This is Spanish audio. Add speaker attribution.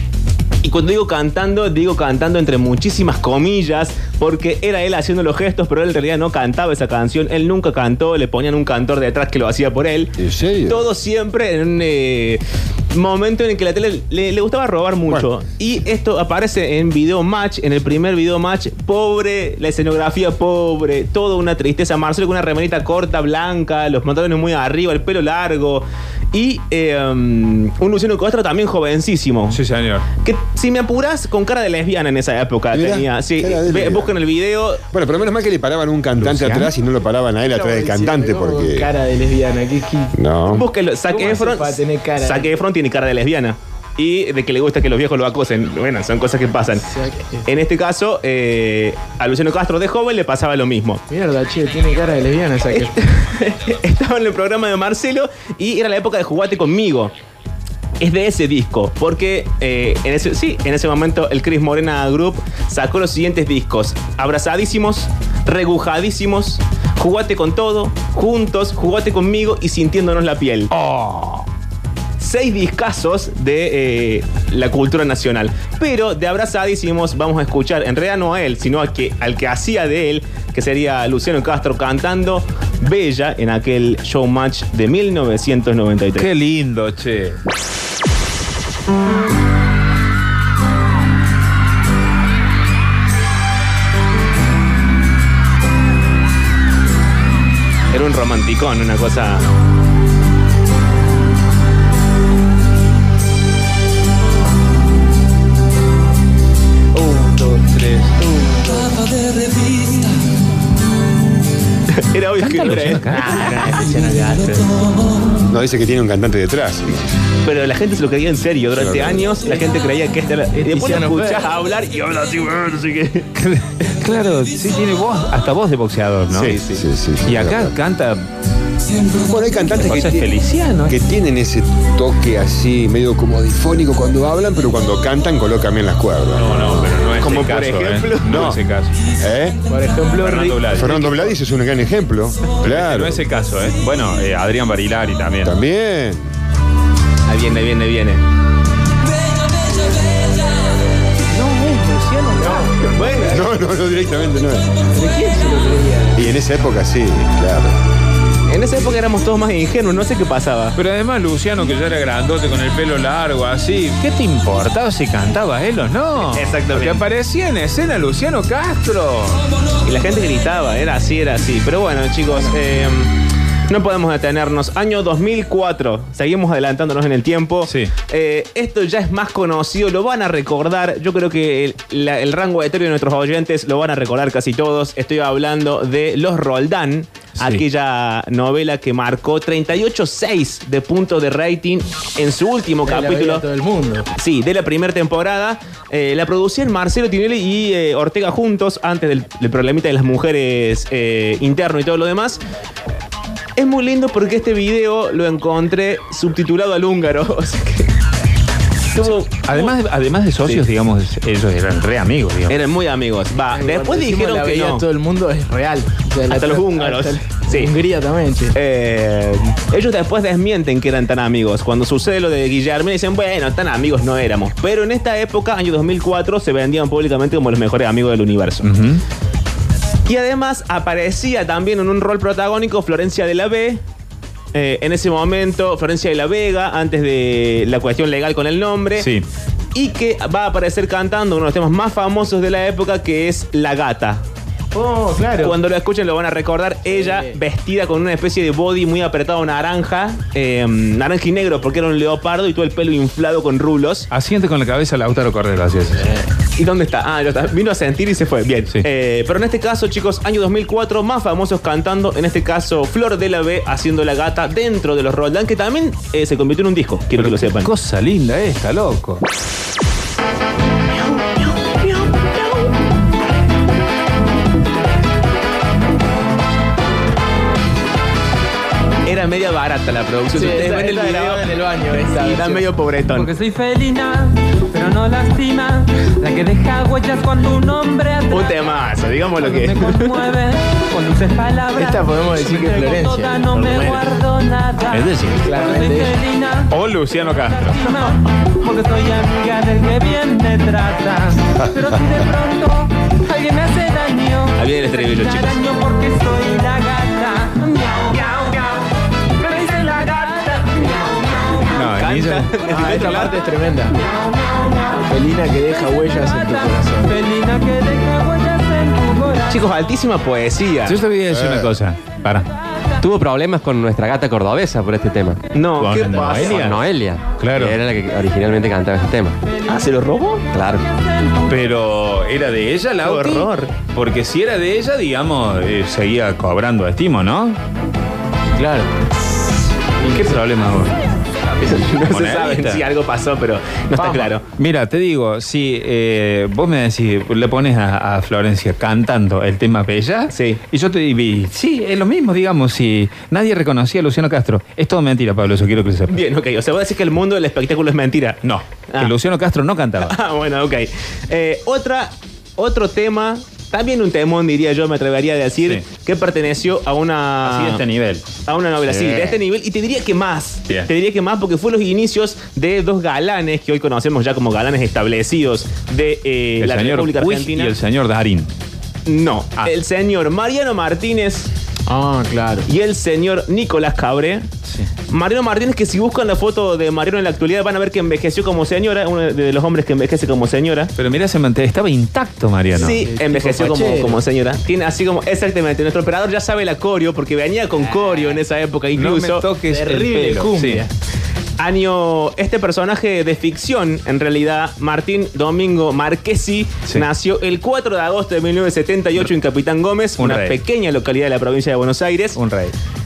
Speaker 1: Y cuando digo cantando, digo cantando entre muchísimas comillas, porque era él haciendo los gestos, pero él en realidad no cantaba esa canción. Él nunca cantó, le ponían un cantor detrás que lo hacía por él.
Speaker 2: ¿En serio?
Speaker 1: Todo siempre en un eh, momento en el que la tele le, le gustaba robar mucho.
Speaker 2: Bueno.
Speaker 1: Y esto aparece en Video Match, en el primer Video Match. Pobre, la escenografía pobre, toda una tristeza. Marcelo con una remerita corta, blanca, los pantalones muy arriba, el pelo largo. Y eh, um, un Luciano Castro también jovencísimo.
Speaker 3: Sí, señor.
Speaker 1: Que si me apurás, con cara de lesbiana en esa época
Speaker 2: Mirá,
Speaker 1: tenía. Sí,
Speaker 2: cara de
Speaker 1: ve-
Speaker 2: lesbiana.
Speaker 1: busquen el video.
Speaker 2: Bueno, pero menos mal que le paraban un cantante
Speaker 3: Luciano.
Speaker 2: atrás y no lo paraban a él atrás del cantante porque...
Speaker 4: Cara de lesbiana, qué, qué-
Speaker 2: No.
Speaker 1: Búsquenlo. Zac
Speaker 4: ¿Cómo hace
Speaker 1: Efron.
Speaker 4: para tener cara?
Speaker 1: Zac Efron tiene cara de lesbiana. y de que le gusta que los viejos lo acosen. Bueno, son cosas que pasan. En este caso, eh, a Luciano Castro de joven le pasaba lo mismo.
Speaker 4: Mierda, che, tiene cara de lesbiana esa que.
Speaker 1: Estaba en el programa de Marcelo y era la época de Jugate conmigo. Es de ese disco, porque eh, en ese, sí, en ese momento el Chris Morena Group sacó los siguientes discos: Abrazadísimos, Regujadísimos, Jugate con todo, Juntos, Jugate conmigo y Sintiéndonos la piel. Seis discazos de eh, la cultura nacional. Pero de Abrazadísimos vamos a escuchar, en realidad no a él, sino a que, al que hacía de él, que sería Luciano Castro cantando Bella en aquel showmatch de 1993.
Speaker 3: Qué lindo, che.
Speaker 1: Era un romanticón, una cosa.
Speaker 3: Un, dos, tres.
Speaker 1: Era obvio que no era él.
Speaker 2: No, dice que tiene un cantante detrás.
Speaker 1: Pero la gente se lo creía en serio. Durante
Speaker 2: Claro.
Speaker 1: años la gente creía que este era. Y después lo
Speaker 4: Tiziano
Speaker 1: escuchás
Speaker 4: Ferro.
Speaker 1: hablar y habla así, bueno, así que.
Speaker 3: Claro, sí tiene voz, hasta voz de boxeador, ¿no?
Speaker 2: Sí, sí, sí, sí, sí,
Speaker 3: Y acá
Speaker 2: claro.
Speaker 3: canta
Speaker 2: Bueno, hay cantantes que,
Speaker 3: José
Speaker 2: ti-
Speaker 3: Feliciano.
Speaker 2: que tienen ese toque así, medio como difónico cuando hablan, pero cuando cantan colocan bien las cuerdas.
Speaker 3: No, no, pero no es
Speaker 1: Como
Speaker 3: ese
Speaker 1: por
Speaker 3: caso, ¿eh?
Speaker 1: ejemplo.
Speaker 3: No
Speaker 2: No.
Speaker 3: es ese caso.
Speaker 2: ¿Eh?
Speaker 4: Por ejemplo,
Speaker 3: Fernando
Speaker 4: Rick-
Speaker 3: Blades.
Speaker 2: Fernando Bladis es un gran ejemplo. Claro.
Speaker 3: No es el caso, ¿eh? Bueno, eh, Adrián Barilari también.
Speaker 2: También.
Speaker 1: Ahí viene, ahí viene, ahí viene. Bueno,
Speaker 2: No, no, no, directamente no es. Y en esa época sí, claro.
Speaker 1: en esa época éramos todos más ingenuos, no sé qué pasaba.
Speaker 3: Pero además Luciano, que ya era grandote con el pelo largo, así, ¿qué te importaba si cantaba él o no?
Speaker 1: Exactamente.
Speaker 3: Que aparecía en escena Luciano Castro.
Speaker 1: Y la gente gritaba, era así, era así. Pero bueno, chicos, eh, no podemos detenernos. Año 2004, seguimos adelantándonos en el tiempo.
Speaker 3: Sí.
Speaker 1: Eh, esto ya es más conocido, lo van a recordar. Yo creo que el, la- el rango etéreo de nuestros oyentes lo van a recordar casi todos. Estoy hablando de Los Roldán,
Speaker 3: Sí.
Speaker 1: aquella novela que marcó 38.6 de punto de rating en su último
Speaker 4: la veía
Speaker 1: capítulo.
Speaker 4: Todo el mundo.
Speaker 1: Sí, de la primera temporada. Eh, la producían Marcelo Tinelli y eh, Ortega juntos, antes del, del problemita de las mujeres eh, interno y todo lo demás. Es muy lindo porque este video lo encontré subtitulado al húngaro. o sea que- tuvo-
Speaker 3: Además, además de socios, digamos, ellos eran re amigos, digamos.
Speaker 1: eran muy amigos. Va, después
Speaker 4: Cuando decimos
Speaker 1: dijeron
Speaker 4: la
Speaker 1: que
Speaker 4: veía
Speaker 1: no.
Speaker 4: Todo el mundo es real. O sea, la
Speaker 1: Hasta los
Speaker 4: tra-
Speaker 1: húngaros.
Speaker 4: hasta-
Speaker 1: Sí.
Speaker 4: Hungría también, che.
Speaker 1: Eh, ellos después desmienten que eran tan amigos. Cuando sucede lo de Guillermo, dicen, bueno, tan amigos no éramos. Pero en esta época, año 2004, se vendían públicamente como los mejores amigos del universo.
Speaker 3: Ujú.
Speaker 1: Y además aparecía también en un rol protagónico Florencia de la B. Eh, en ese momento, Florencia de la Vega, antes de la cuestión legal con el nombre.
Speaker 3: Sí.
Speaker 1: Y que va a aparecer cantando uno de los temas más famosos de la época, que es La Gata.
Speaker 4: Oh, claro.
Speaker 1: Cuando lo escuchen lo van a recordar. Ella
Speaker 4: Sí.
Speaker 1: vestida con una especie de body muy apretado naranja, eh, naranja y negro, porque era un leopardo y todo el pelo inflado con rulos.
Speaker 3: Asiente con la cabeza Lautaro Cordero, así es.
Speaker 1: ¿Y dónde está? Ah, ya está. Vino a sentir y se fue. Bien.
Speaker 3: Sí.
Speaker 1: Eh, pero en este caso, chicos, año 2004, más famosos cantando. En este caso, Flor de la B haciendo la gata dentro de los Roldán, que también eh, se convirtió en un disco. Quiero que lo sepan.
Speaker 3: Cosa linda esta, loco.
Speaker 1: Era media barata la producción.
Speaker 4: Sí,
Speaker 1: Si ustedes
Speaker 4: esa-
Speaker 1: ven el
Speaker 4: esa grabada en el
Speaker 1: video.
Speaker 4: baño, esa,
Speaker 1: y era
Speaker 4: che.
Speaker 1: medio
Speaker 5: Porque
Speaker 1: pobretón.
Speaker 5: soy felina, pero no lastima. La que deja huellas cuando un hombre atrás.
Speaker 1: Un temazo, digamos lo
Speaker 5: Cuando
Speaker 1: que
Speaker 5: me conmueve, cuando usas palabras.
Speaker 4: Esta podemos decir que es
Speaker 5: Entrego
Speaker 4: Florencia,
Speaker 5: toda, no
Speaker 4: por lo
Speaker 5: me
Speaker 4: menos.
Speaker 5: guardo nada.
Speaker 3: Es decir,
Speaker 5: Porque soy
Speaker 4: claramente ella.
Speaker 5: felina,
Speaker 3: O Luciano Castro.
Speaker 5: lastima, Porque soy amiga del que bien me trata. Pero si de pronto alguien me hace daño.
Speaker 1: Ahí viene el estribillo,
Speaker 5: me hace
Speaker 1: chicos.
Speaker 5: daño porque soy la gata. Miau, miau, miau. Me dice la gata. Miau, miau, miau.
Speaker 3: No, en
Speaker 1: Canta.
Speaker 3: ella-
Speaker 4: Ah, esta parte es tremenda. Felina que deja huellas en tu corazón.
Speaker 5: Felina que deja huellas en tu corazón.
Speaker 1: Chicos, altísima poesía.
Speaker 3: Yo te voy a decir una cosa. Para.
Speaker 6: Tuvo problemas con nuestra gata cordobesa por este tema.
Speaker 1: No,
Speaker 3: Con
Speaker 1: ¿qué
Speaker 3: el
Speaker 1: pasa?
Speaker 3: Noelia.
Speaker 6: Con Noelia.
Speaker 3: Claro.
Speaker 6: Que era la que originalmente cantaba este tema.
Speaker 1: Ah, ¿se lo robó?
Speaker 6: Claro.
Speaker 3: Pero era de ella la
Speaker 1: horror.
Speaker 3: Porque si era de ella, digamos, eh, seguía cobrando estimo, ¿no?
Speaker 4: Claro.
Speaker 3: ¿Y qué problema vos?
Speaker 1: No se
Speaker 3: Buena
Speaker 1: sabe
Speaker 3: vista.
Speaker 1: si algo pasó, pero no está
Speaker 3: Vamos.
Speaker 1: claro.
Speaker 3: Mira, te digo, si eh, vos me decís, le pones a, a Florencia cantando el tema Bella,
Speaker 1: Sí.
Speaker 3: y yo te digo, sí, es lo mismo, digamos, si nadie reconocía a Luciano Castro. Es todo mentira, Pablo, eso quiero que lo sepas.
Speaker 1: Bien, ok. O sea, vos decís que el mundo del espectáculo es mentira.
Speaker 3: No,
Speaker 1: Ah.
Speaker 3: que Luciano Castro no cantaba.
Speaker 1: Ah, bueno, ok. Eh, otra, otro tema, también un temón, diría yo, me atrevería a decir,
Speaker 3: Sí.
Speaker 1: que perteneció a una.
Speaker 3: Así de este nivel.
Speaker 1: A una novela, sí,
Speaker 3: Sí.
Speaker 1: de este nivel. Y te diría que más.
Speaker 3: Bien.
Speaker 1: Te diría que más porque fue los inicios de dos galanes que hoy conocemos ya como galanes establecidos de eh,
Speaker 3: El
Speaker 1: la
Speaker 3: señor
Speaker 1: República
Speaker 3: Puig y
Speaker 1: Argentina.
Speaker 3: el señor Darín.
Speaker 1: No,
Speaker 3: Ah.
Speaker 1: el señor Mariano Martínez
Speaker 4: Ah, claro.
Speaker 1: y el señor Nicolás Cabré. Mariano Martínez, que si buscan la foto de Mariano en la actualidad van a ver que envejeció como señora, uno de los hombres que envejece como señora.
Speaker 3: Pero mira, se mantenía, estaba intacto, Mariano.
Speaker 1: Sí, envejeció
Speaker 4: tipo
Speaker 1: como,
Speaker 4: fachero.
Speaker 1: como señora. Tiene así como, exactamente, nuestro operador ya sabe la coreo porque venía con coreo en esa época
Speaker 3: Ah. No me
Speaker 1: incluso.
Speaker 3: toques el
Speaker 1: Terrible
Speaker 3: pelo.
Speaker 1: cumbia.
Speaker 3: Sí.
Speaker 1: Año, este personaje de ficción, en realidad, Martín Domingo Marquesi,
Speaker 3: Sí.
Speaker 1: nació el 4 de agosto de 1978 en Capitán Gómez,
Speaker 3: Un
Speaker 1: una
Speaker 3: rey.
Speaker 1: pequeña localidad de la provincia de Buenos Aires.
Speaker 3: Un rey.